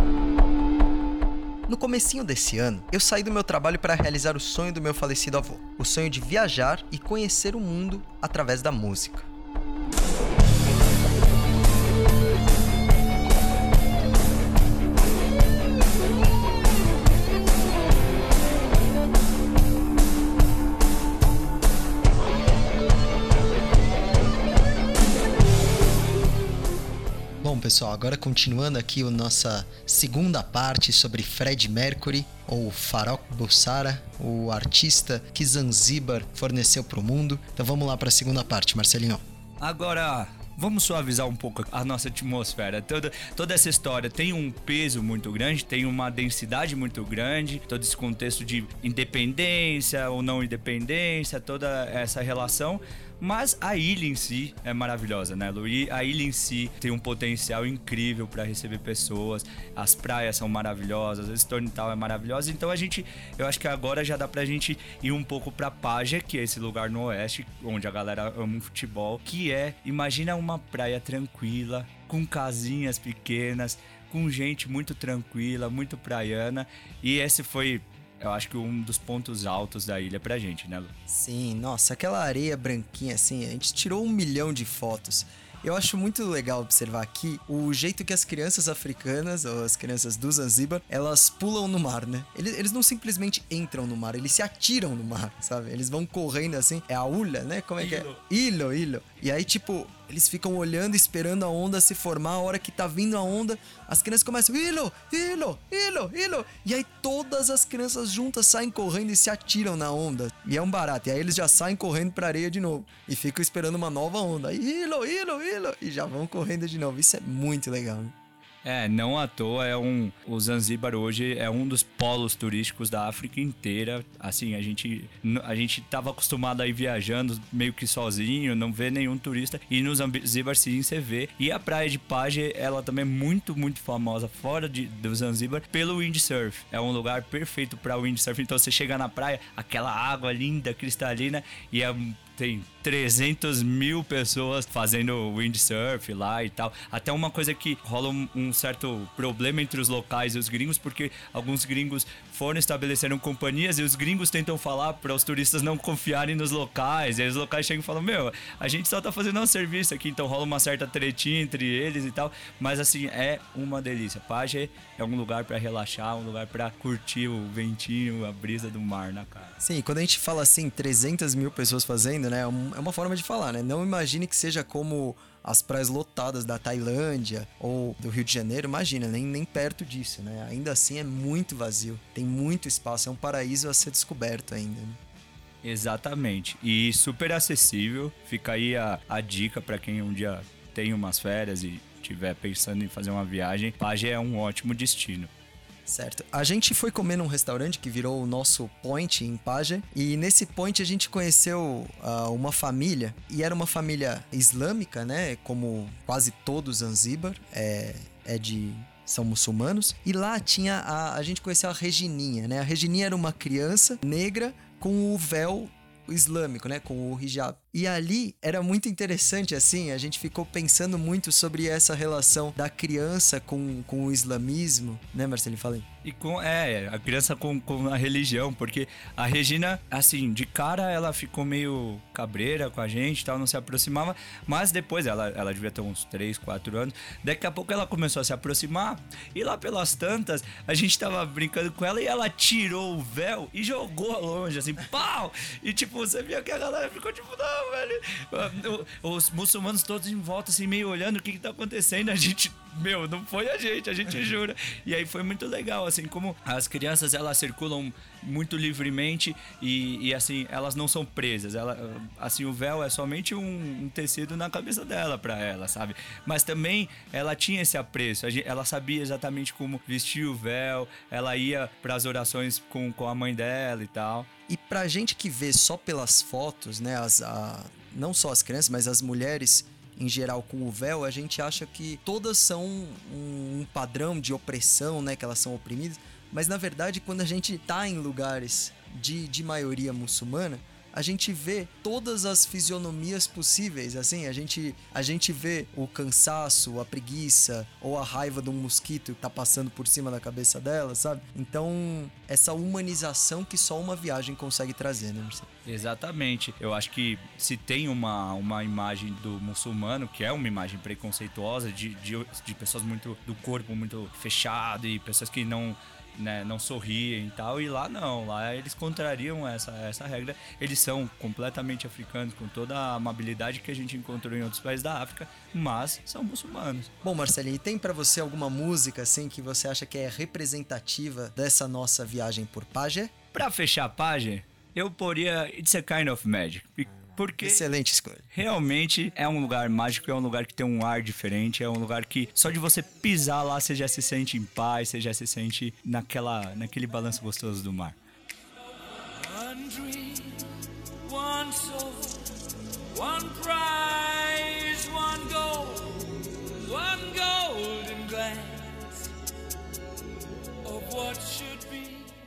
No comecinho desse ano, eu saí do meu trabalho para realizar o sonho do meu falecido avô, o sonho de viajar e conhecer o mundo através da música. Pessoal, agora continuando aqui a nossa segunda parte sobre Fred Mercury, ou Farok Bulsara, o artista que Zanzibar forneceu para o mundo. Então vamos lá para a segunda parte, Marcelinho. Agora, vamos suavizar um pouco a nossa atmosfera. Toda, toda essa história tem um peso muito grande, tem uma densidade muito grande, todo esse contexto de independência ou não independência, toda essa relação. Mas a ilha em si é maravilhosa, né, Lu? E a ilha em si tem um potencial incrível para receber pessoas. As praias são maravilhosas, a Stonital é maravilhosa. Então a gente, eu acho que agora já dá pra gente ir um pouco pra Paja, que é esse lugar no oeste, onde a galera ama o futebol, que é, imagina uma praia tranquila, com casinhas pequenas, com gente muito tranquila, muito praiana. E esse foi eu acho que um dos pontos altos da ilha pra gente, né, Lu? Sim, nossa, aquela areia branquinha assim, a gente tirou um milhão de fotos. Eu acho muito legal observar aqui o jeito que as crianças africanas, ou as crianças do Zanzibar, elas pulam no mar, né? Eles, eles não simplesmente entram no mar, eles se atiram no mar, sabe? Eles vão correndo assim. É a ulha, né? Como é Ilo. que é? Ilo, ilo. E aí, tipo, eles ficam olhando, esperando a onda se formar. A hora que tá vindo a onda, as crianças começam, ilo, ilo, ilo, ilo. E aí todas as crianças juntas saem correndo e se atiram na onda. E é um barato. E aí eles já saem correndo pra areia de novo. E ficam esperando uma nova onda. Ilo, ilo, ilo. E já vão correndo de novo. Isso é muito legal, né? É, não à toa é um. O Zanzibar hoje é um dos polos turísticos da África inteira. Assim, a gente, a gente tava acostumado a ir viajando meio que sozinho, não vê nenhum turista. E no Zanzibar sim você vê. E a praia de Paje, ela também é muito, muito famosa fora de, do Zanzibar pelo windsurf. É um lugar perfeito para windsurf. Então você chega na praia, aquela água linda, cristalina, e é tem 300 mil pessoas fazendo windsurf lá e tal. Até uma coisa que rola um, certo problema entre os locais e os gringos, porque alguns gringos foram estabeleceram companhias e os gringos tentam falar para os turistas não confiarem nos locais. E aí os locais chegam e falam: Meu, a gente só tá fazendo um serviço aqui, então rola uma certa tretinha entre eles e tal. Mas assim, é uma delícia. Paje é um lugar para relaxar, um lugar para curtir o ventinho, a brisa do mar na cara. Sim, quando a gente fala assim, 300 mil pessoas fazendo, né? É uma forma de falar, né? Não imagine que seja como as praias lotadas da Tailândia ou do Rio de Janeiro, imagina, nem, nem perto disso, né? Ainda assim é muito vazio, tem muito espaço, é um paraíso a ser descoberto ainda. Né? Exatamente, e super acessível. Fica aí a, a dica para quem um dia tem umas férias e estiver pensando em fazer uma viagem. Paje é um ótimo destino. Certo. A gente foi comer num restaurante que virou o nosso point em Paje. E nesse point a gente conheceu uh, uma família. E era uma família islâmica, né? Como quase todo Zanzibar. É, é de são muçulmanos. E lá tinha a, a gente conheceu a Regininha, né? A Regininha era uma criança negra com o véu islâmico, né? Com o hijab. E ali era muito interessante, assim, a gente ficou pensando muito sobre essa relação da criança com, com o islamismo, né, Marcelo? Falei. E com, é, a criança com, com a religião, porque a Regina, assim, de cara ela ficou meio cabreira com a gente tal, não se aproximava, mas depois ela, ela devia ter uns 3, 4 anos, daqui a pouco ela começou a se aproximar, e lá pelas tantas, a gente tava brincando com ela e ela tirou o véu e jogou longe, assim, pau! E tipo, você via que a galera ficou tipo, não, velho. Os muçulmanos todos em volta, assim, meio olhando o que, que tá acontecendo. A gente, meu, não foi a gente, a gente jura. E aí foi muito legal, assim, como as crianças elas circulam muito livremente e, e assim, elas não são presas. Ela, assim, o véu é somente um, um tecido na cabeça dela para ela, sabe? Mas também ela tinha esse apreço, ela sabia exatamente como vestir o véu, ela ia para as orações com, com a mãe dela e tal. E pra gente que vê só pelas fotos, né, as, a, não só as crianças, mas as mulheres em geral com o véu, a gente acha que todas são um, padrão de opressão, né, que elas são oprimidas. Mas na verdade, quando a gente tá em lugares de, de maioria muçulmana, a gente vê todas as fisionomias possíveis, assim, a gente, a gente vê o cansaço, a preguiça ou a raiva de um mosquito que tá passando por cima da cabeça dela, sabe? Então, essa humanização que só uma viagem consegue trazer, né, Marcelo? Exatamente. Eu acho que se tem uma, uma imagem do muçulmano, que é uma imagem preconceituosa, de, de, de pessoas muito do corpo muito fechado e pessoas que não né, não sorriem e tal. E lá não, lá eles contrariam essa, essa regra. Eles são completamente africanos, com toda a amabilidade que a gente encontrou em outros países da África, mas são muçulmanos. Bom, Marcelinho, e tem para você alguma música assim que você acha que é representativa dessa nossa viagem por Paje? Para fechar a Paje, eu poria It's a Kind of Magic. Porque Excelente escolha. Realmente é um lugar mágico, é um lugar que tem um ar diferente, é um lugar que só de você pisar lá você já se sente em paz, você já se sente naquela, naquele balanço gostoso do mar. One dream, one soul, one prize, one goal, one golden glance of what should be.